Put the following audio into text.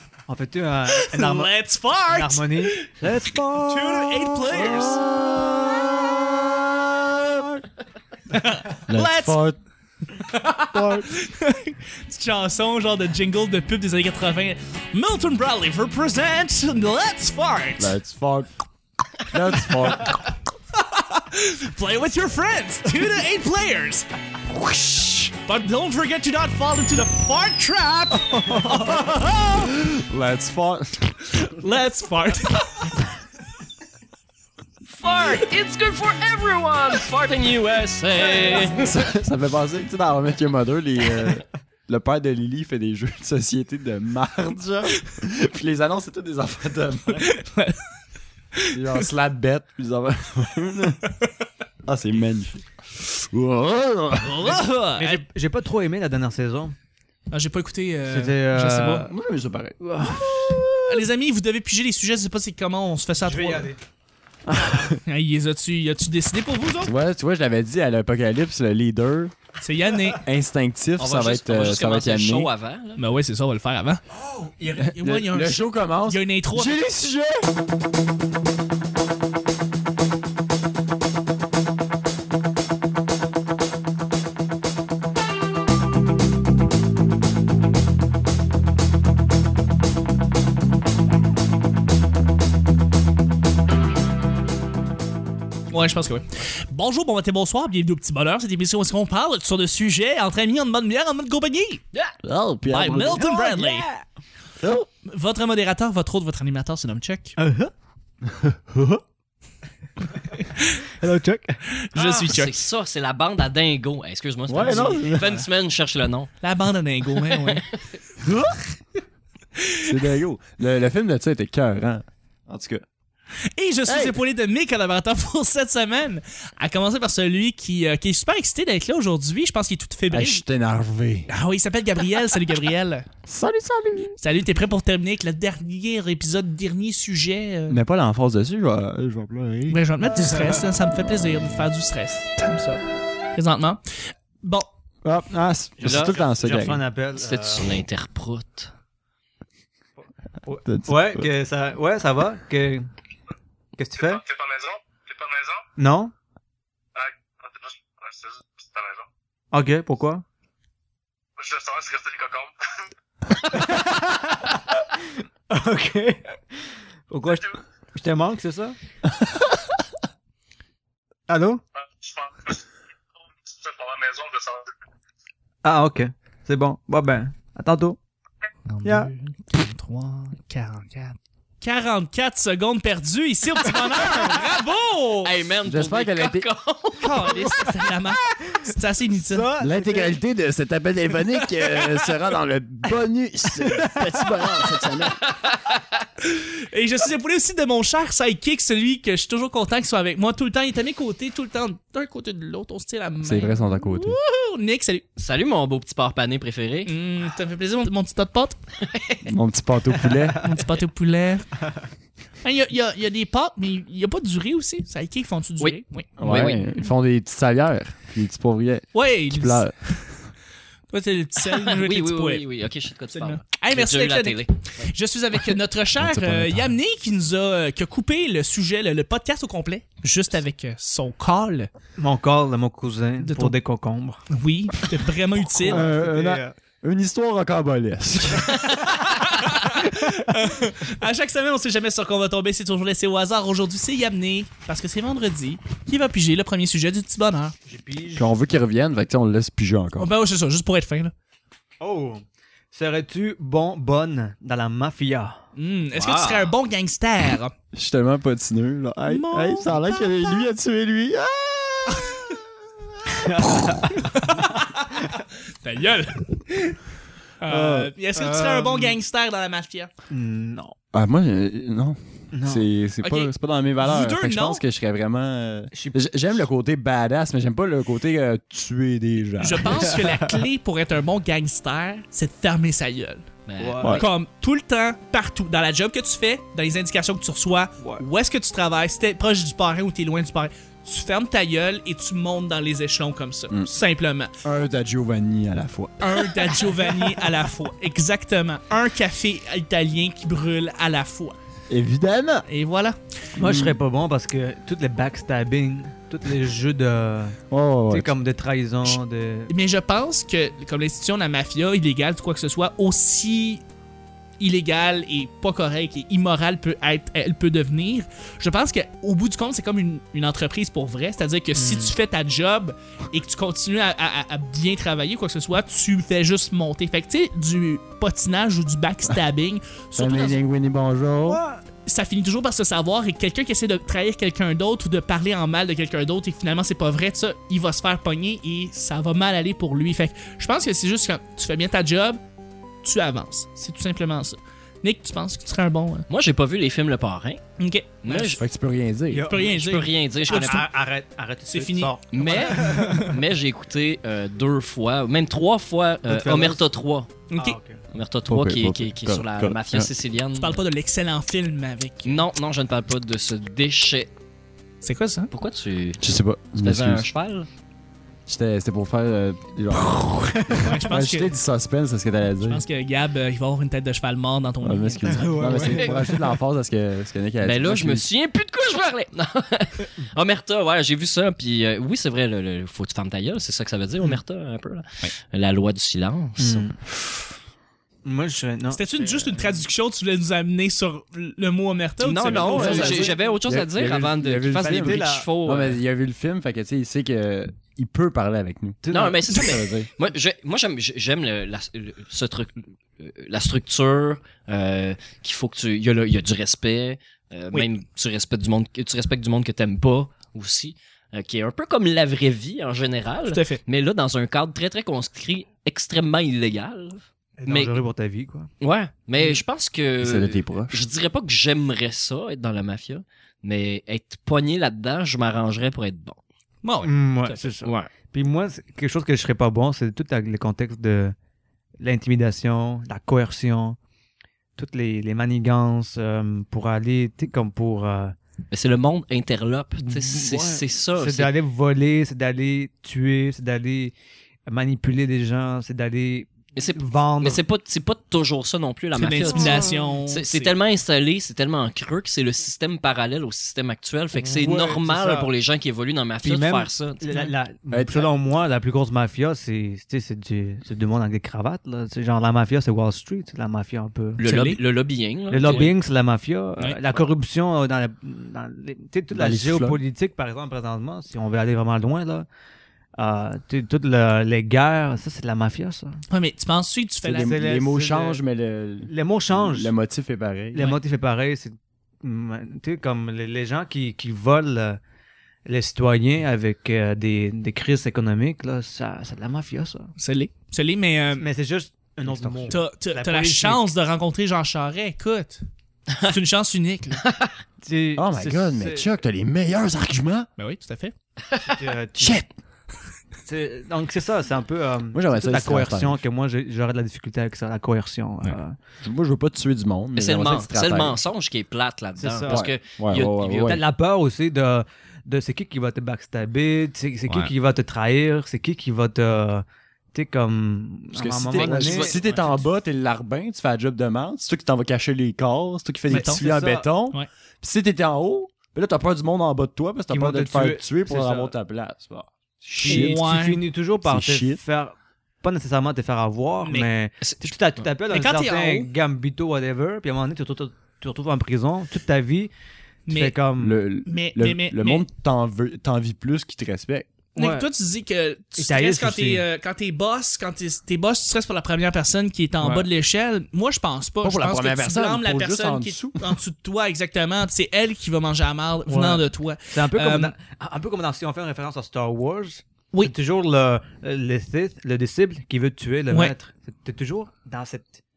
On fait tu un, un harmo- Let's une fart! harmonie. Let's go! Two to eight players. Let's- fart. Petite chanson, genre de jingle de pub des années 80. Milton Bradley represents Let's Fart. Let's fart. Let's fart. Play with your friends. Two to eight players. But don't forget to not fall into the fart trap. Let's fart. Let's fart. Fart, it's good for everyone. Farting USA. ça, ça me fait penser, tu sais, dans How I Met Your Mother, les, euh, le père de Lily fait des jeux de société de marde, genre. Puis les annonces, c'est toutes des affaires de marde. C'est genre slap bet, puis les affaires. ah, c'est magnifique. Moi, Ah, Mais j'ai- j'ai pas trop aimé la dernière saison. J'ai pas écouté. euh, C'était. euh, Je sais pas. mais c'est pareil. Ah, Les amis, vous devez piger les sujets. Je sais pas c'est comment on se fait ça à Je vais y trois. aller. Ah, y les as-tu y as-tu décidé pour vous Tu autres? vois, tu vois, je l'avais dit à l'Apocalypse, le leader C'est Yanné. instinctif, On ça va va juste, être on va euh, juste ça va être commencer le Yannick. show avant. là. Ben ouais, c'est ça, on va le faire avant. Oh, Il y a, il y a- moi, il y a un Le show commence. il y a une intro. J'ai les sujets! Ouais, je pense que oui. Bonjour, bon matin, bonsoir, bienvenue au Petit Bonheur. Cette émission où est-ce qu'on parle sur le sujet entre amis, en bonne bière, en bonne compagnie. Oh, puis By Milton Bradley. Oh. Votre modérateur, votre autre, votre animateur, c'est Dom Chuck. Hello, Chuck. Ah, Je suis Ah, C'est Chuck. ça, c'est la bande à Dingo. Eh, Excuse-moi, c'est Ouais, pas non, Euh. dit. c'est- Fait une semaine, je cherche le nom. La bande à Dingo, hein, ouais. C'est dingo. Le, le film de ça était cœurant. En tout cas. Et je suis Hey. épaulé de mes collaborateurs pour cette semaine. À commencer par celui qui, euh, qui est super excité d'être là aujourd'hui. Je pense qu'il est tout Hey, fébrile. je suis énervé. Ah oui, il s'appelle Gabriel. Salut Gabriel. Salut, salut! Salut, t'es prêt pour terminer avec le dernier épisode, dernier sujet? euh? Mets pas l'emphase dessus, je vais, je vais pleurer. Ben, je vais te mettre du stress. hein. Ça me fait plaisir de faire du stress. Comme ça. Présentement. Bon. Hop, ah, c'est Là, c'est tout le temps ça, J'ai Gary. reçu un appel. euh, C'était-tu sur l'interproute? T'as dit- Ouais, que ça, ouais, ça va. Que... Qu'est-ce que tu fais? T'es pas maison? T'es pas maison? Non? Ah, t'es pas... ouais, C'est juste- c'est ta maison. Ok, pourquoi? Je veux savoir si restait des cocombes. Ok. Pourquoi je, je te manque, c'est ça? Allô? Ah, Je pense... Je suis pas à la maison, je veux savoir... Ah, ok. C'est bon. Bon, ben, à tantôt. Yeah. 43, 44. 44 secondes perdues ici au petit bonheur. Bravo! Hey man, J'espère pour des qu'elle a été- cocons. Caliste, c'est vraiment- C'est assez inutile. L'intégralité de cet appel téléphonique euh, sera dans le bonus du petit bonheur cette semaine. Et je suis épaulé aussi de mon cher sidekick, celui que je suis toujours content qu'il soit avec moi tout le temps. Il est à mes côtés, tout le temps, d'un côté de l'autre. On se tient la main. C'est vrai, ils sont à côté. Oh, Nick, salut. Salut mon beau petit porc pané préféré. Hum, ça me fait plaisir, mon, mon petit tas de pâtes. Mon petit pâteau poulet. Mon petit pâté au poulet. Hein, Il y, a, il y a- il y a des pâtes, mais il n'y a pas de durée aussi. Sidekick, font-tu du Oui. riz? Oui. Oui, oui. Ils font des petites salières, puis des petits poivriers Ouais, qui le- pleurent. Toi, c'est le petit sel, nous, avec Oui, les oui, petits poulets. oui, oui, ok, je sais de quoi tu Absolument. parles. Hey, merci J'ai déjà eu d'être là, la Nick. télé. Je suis avec notre cher C'est pas euh, longtemps. Yamné qui nous a, euh, qui a coupé le sujet, le, le podcast au complet, juste avec euh, son call. Mon corps de mon cousin De pour ton- des concombres. Oui, c'était vraiment utile. Euh, un- Une histoire rocambolesque. À chaque semaine, on sait jamais sur quoi on va tomber, c'est toujours laissé au hasard. Aujourd'hui, c'est Yamné, parce que c'est vendredi, qui va piger le premier sujet du petit bonheur. J'ai pige. Puis on veut qu'ils reviennent, fait que tu sais, on le laisse piger Oh, encore. ben ouais, c'est ça, juste pour être fin. là. Oh! Serais-tu bon, bonne dans la mafia? Hmm, Est-ce que Wow. tu serais un bon gangster? Je suis tellement patineux, là. Hey, Mon hey, ça a l'air que lui a tué lui. Ah! Ta gueule! Euh, Est-ce que tu serais un bon gangster dans la mafia? Non. Ah, moi, je- non. Non. C'est c'est Ok. pas, c'est pas dans mes valeurs. Vous deux, Fait que je non. pense que je serais vraiment. euh, Je suis- j- J'aime le côté badass, mais j'aime pas le côté euh, tuer des gens. Ah. Je pense que la clé pour être un bon gangster, c'est de fermer sa gueule. Ben, Ouais. Comme tout le temps, partout, dans la job que tu fais, dans les indications que tu reçois, Ouais. où est-ce que tu travailles, si t'es proche du parrain ou t'es loin du parrain, tu fermes ta gueule et tu montes dans les échelons comme ça. Simplement. Un de Giovanni à la fois. Un da Giovanni à la fois. Exactement. Un café italien qui brûle à la fois. Évidemment! Et voilà. Moi, je serais pas bon parce que toutes les backstabbing, tous les jeux de. Oh, Tu ouais. sais, comme de trahison, de. Euh, Mais je pense que, comme l'institution de la mafia, illégale, quoi que ce soit, aussi illégale et pas correcte et immorale peut être, elle peut devenir, je pense qu'au bout du compte, c'est comme une, une entreprise pour vrai. C'est-à-dire que si tu fais ta job et que tu continues à, à- à- à bien travailler, quoi que ce soit, tu fais juste monter. Fait que, tu sais, du potinage ou du backstabbing, surtout dans- Family Winnie, bonjour. ça finit toujours par se savoir et quelqu'un qui essaie de trahir quelqu'un d'autre ou de parler en mal de quelqu'un d'autre et que finalement c'est pas vrai, ça, il va se faire pogner et ça va mal aller pour lui. Fait que je pense que c'est juste quand tu fais bien ta job, tu avances. C'est tout simplement ça. Nick, tu penses que tu serais un bon. euh, hein? Moi, j'ai pas vu les films Le Parrain. Ok. Moi, je Fait que tu peux rien dire. peux rien dire. Ah, peux rien dire. Je connais pas. Arrête, arrête. C'est fini. Mais, ah. mais j'ai écouté euh, deux fois, même trois fois, euh, Goodfellas. Omerta 3. Ok. Ah, Omerta 3 Pas qui, pire, est- qui est- pas qui est pire. sur la Correct, mafia correct. sicilienne. Tu parles pas de l'excellent film avec. Non, non, je ne parle pas de ce déchet. C'est quoi ça? Pourquoi tu. Je sais pas. je Tu faisais un m'excuse. cheval? J'étais- C'était pour faire. euh, genre, Ouais, je pense que. ajouter du suspense à ce que t'allais Je dire. pense que Gab, euh, il va avoir une tête de cheval mort dans ton Ah, lit. m'excuse. Non, mais c'est pour ajouter de l'emphase à ce que, ce que Nick a dit. Ben là, je me souviens plus de quoi je parlais. Omerta, ouais, j'ai vu ça. Puis euh, oui, c'est vrai, le, le- faut que tu fermes ta gueule, c'est ça que ça veut dire, Omerta, un peu. là. La loi du Hmm. silence. Mm. Moi, je. Non. C'était-tu juste une traduction que tu voulais nous amener sur le mot omerta? ou tu Non, avais non, autre chose à euh, j'ai- dire? j'avais autre chose Il y à a- il y dire avait- avant il y de avait qu'il une fasse des famille bruits de là. chevaux. euh, Non, mais il a vu le film, fait que tu sais, il sait que. Il peut parler avec nous. Non, mais c'est ça, mais- veut dire. Moi, je- moi, j'aime, j'aime le- la, le- ce truc, euh, la structure, euh, qu'il faut que tu, il y a, le- il y a du respect, euh, Oui. même tu respectes du monde, que- tu respectes du monde que t'aimes pas aussi, euh, qui est un peu comme la vraie vie en général, Tout à fait. mais là dans un cadre très très conscrit, extrêmement illégal. mais- Mais. Dangereux pour ta vie, quoi. Ouais, Mm. mais je pense que C'est de tes proches. je dirais pas que j'aimerais ça être dans la mafia, mais être pogné là-dedans, je m'arrangerais pour être bon. Bon, ouais. Mm, tout à ouais, c'est ça. Ouais. Puis moi, c'est quelque chose que je serais pas bon, c'est tout la- le contexte de l'intimidation, la coercion, toutes les, les manigances euh, pour aller, tu sais, comme pour. euh, Mais c'est le monde interlope, tu sais, c'est, Ouais. c'est ça. Ah, c'est c'est- d'aller voler, c'est d'aller tuer, c'est d'aller manipuler les gens, c'est d'aller mais c'est vendre. Mais c'est pas, c'est pas toujours ça non plus, la C'est de mafia. l'intimidation. C'est- C'est tellement installé, c'est tellement creux que c'est le système parallèle au système actuel. Fait que c'est Ouais, c'est normal ça. pour les gens qui évoluent dans la Puis mafia de même- faire ça. tu sais. La- la- Ouais, Ben, selon moi, la plus grosse mafia, c'est tu sais, c'est du, c'est du monde avec des cravates. Là. C'est Genre, la mafia, c'est Wall Street, la mafia un peu. Le, c'est les- lobby- le lobbying. là. Le lobbying, c'est la mafia. Ouais. Euh, La corruption euh, dans, la, dans les- tu sais, toute Dans la les géopolitique, par exemple, présentement, si on veut aller vraiment loin, là. euh, tu sais, toutes le- les guerres, ça, c'est de la mafia, ça. Ouais, mais tu penses-tu que tu fais C'est la Les, c'est les le- mots c'est changent, mais le, Les mots changent. le motif est pareil. Le motif est pareil. C'est mm, tu sais, comme les, les gens qui, qui volent euh, les citoyens avec euh, des, des crises économiques, là, ça, c'est de la mafia, ça. C'est l'est. C'est l'est, mais euh, Mais c'est juste un autre mot. t'as t'as- La t'as la politique. chance de rencontrer Jean Charest, écoute. C'est une chance unique. Là. Tu- Oh my c'est- god, c'est- mais Chuck, t'as les meilleurs arguments. ben oui, tout à fait. euh, tu- Shit! C'est- Donc c'est ça, c'est un peu euh, Moi, j'aimerais c'est ça, la les strapanges. coercition que moi j'ai- j'aurais de la difficulté avec ça, la coercion. euh, Moi, je veux pas tuer du monde. Mais c'est le, j'aimerais men- ça que tu c'est le travailles. mensonge qui est plate là-dedans. C'est ça. Parce Ouais. que Ouais, Il y a- ouais, il y ouais, a- T'as ouais. la peur aussi de, de c'est qui qui va te backstabber, c'est c'est qui Ouais. qui va te trahir, c'est qui qui va te tu sais comme Parce que à un si moment t'es, donné- si- si t'es en bas, t'es le larbin, tu fais la job de merde. C'est toi qui t'en vas cacher les corps, c'est toi qui fais des Mettons, petits fils en c'est ça. béton. Ouais. Puis si t'étais en haut, ben là, t'as peur du monde en bas de toi parce que t'as Qui peur vont de te te faire tuer. tuer pour C'est ça. avoir ta place. Bon. Et Shit. Ouais. tu finis toujours par te C'est shit. faire pas nécessairement te faire avoir, Mais- mais, c'est- tu t'as- tu t'appelles Mais un quand t'es certain en haut- gambito whatever, puis à un moment donné tu te, retrouves- tu te retrouves en prison toute ta vie, tu fais Mais, comme Le, le, mais, le- mais, mais, le monde t'en veut, t'envie plus qu'il te respecte. mais- Ouais. toi, tu dis que tu Et stresses t'haïs quand aussi. t'es, euh, quand t'es boss, quand t'es, t'es boss, tu stresses pour la première personne qui est en Ouais. bas de l'échelle. Moi, je pense pas. Pas je pour la pense première que personne, tu blâmes la pour juste personne en qui dessous. est en dessous de toi, exactement. Puis C'est elle qui va manger la merde Ouais. venant de toi. C'est un peu, Euh, comme dans- un peu comme dans- si on fait une référence à Star Wars. Oui. C'est toujours le, le, Sith, le disciple qui veut tuer le Ouais. maître. C'est- T'es toujours dans cette